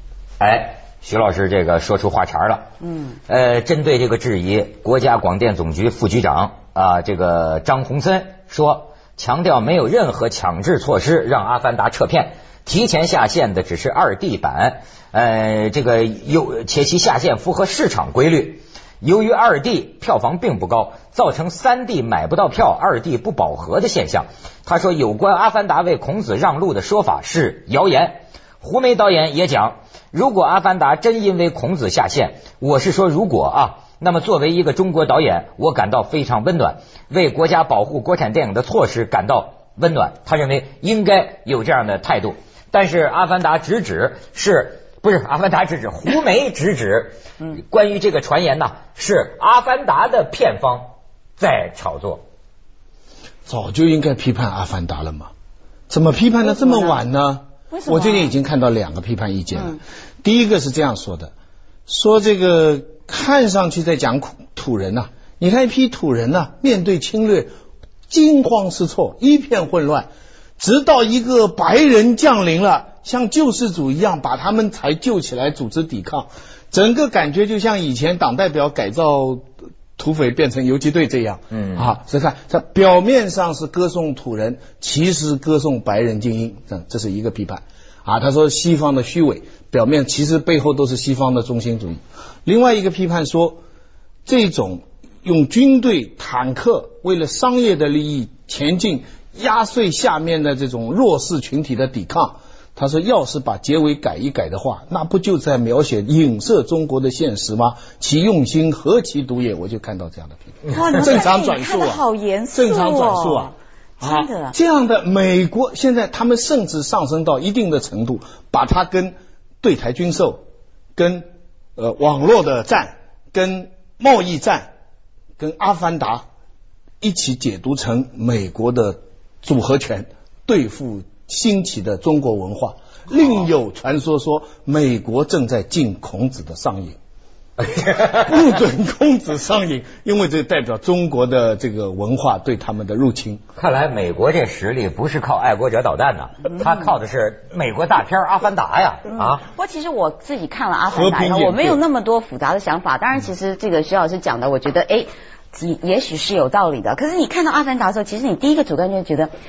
哎，徐老师这个说出话茬了。嗯。呃，针对这个质疑，国家广电总局副局长。啊，这个张洪森说，强调没有任何强制措施让《阿凡达》撤片，提前下线的只是二 D 版，呃，这个有且其下线符合市场规律。由于二 D 票房并不高，造成三 D 买不到票、二 D 不饱和的现象。他说，有关《阿凡达》为孔子让路的说法是谣言。胡梅导演也讲，如果《阿凡达》真因为孔子下线，我是说如果啊。那么，作为一个中国导演，我感到非常温暖，为国家保护国产电影的措施感到温暖。他认为应该有这样的态度。但是，《阿凡达》直指是不是《阿凡达》直指胡梅直指？嗯，关于这个传言呢，是《阿凡达》的片方在炒作。早就应该批判《阿凡达》了嘛？怎么批判的这么晚呢？为什么？我最近已经看到两个批判意见了。第一个是这样说的，说这个。看上去在讲土土人呐，你看一批土人呐，面对侵略惊慌失措，一片混乱，直到一个白人降临了，像救世主一样把他们才救起来，组织抵抗。整个感觉就像以前党代表改造土匪变成游击队这样。嗯啊，所以看这表面上是歌颂土人，其实歌颂白人精英，这这是一个批判。啊，他说西方的虚伪，表面其实背后都是西方的中心主义。另外一个批判说，这种用军队、坦克为了商业的利益前进，压碎下面的这种弱势群体的抵抗。他说，要是把结尾改一改的话，那不就在描写影射中国的现实吗？其用心何其毒也！我就看到这样的批评。正常转述啊，好严肃正常转述啊。真的，这样的美国现在他们甚至上升到一定的程度，把它跟对台军售、跟呃网络的战、跟贸易战、跟阿凡达一起解读成美国的组合拳对付兴起的中国文化。另有传说说，美国正在禁孔子的上瘾。不准孔子上瘾，因为这代表中国的这个文化对他们的入侵。看来美国这实力不是靠爱国者导弹呐，他靠的是美国大片《阿凡达》呀啊！不过其实我自己看了《阿凡达》，我没有那么多复杂的想法。当然，其实这个徐老师讲的，我觉得哎，也也许是有道理的。可是你看到《阿凡达》的时候，其实你第一个主观就觉得。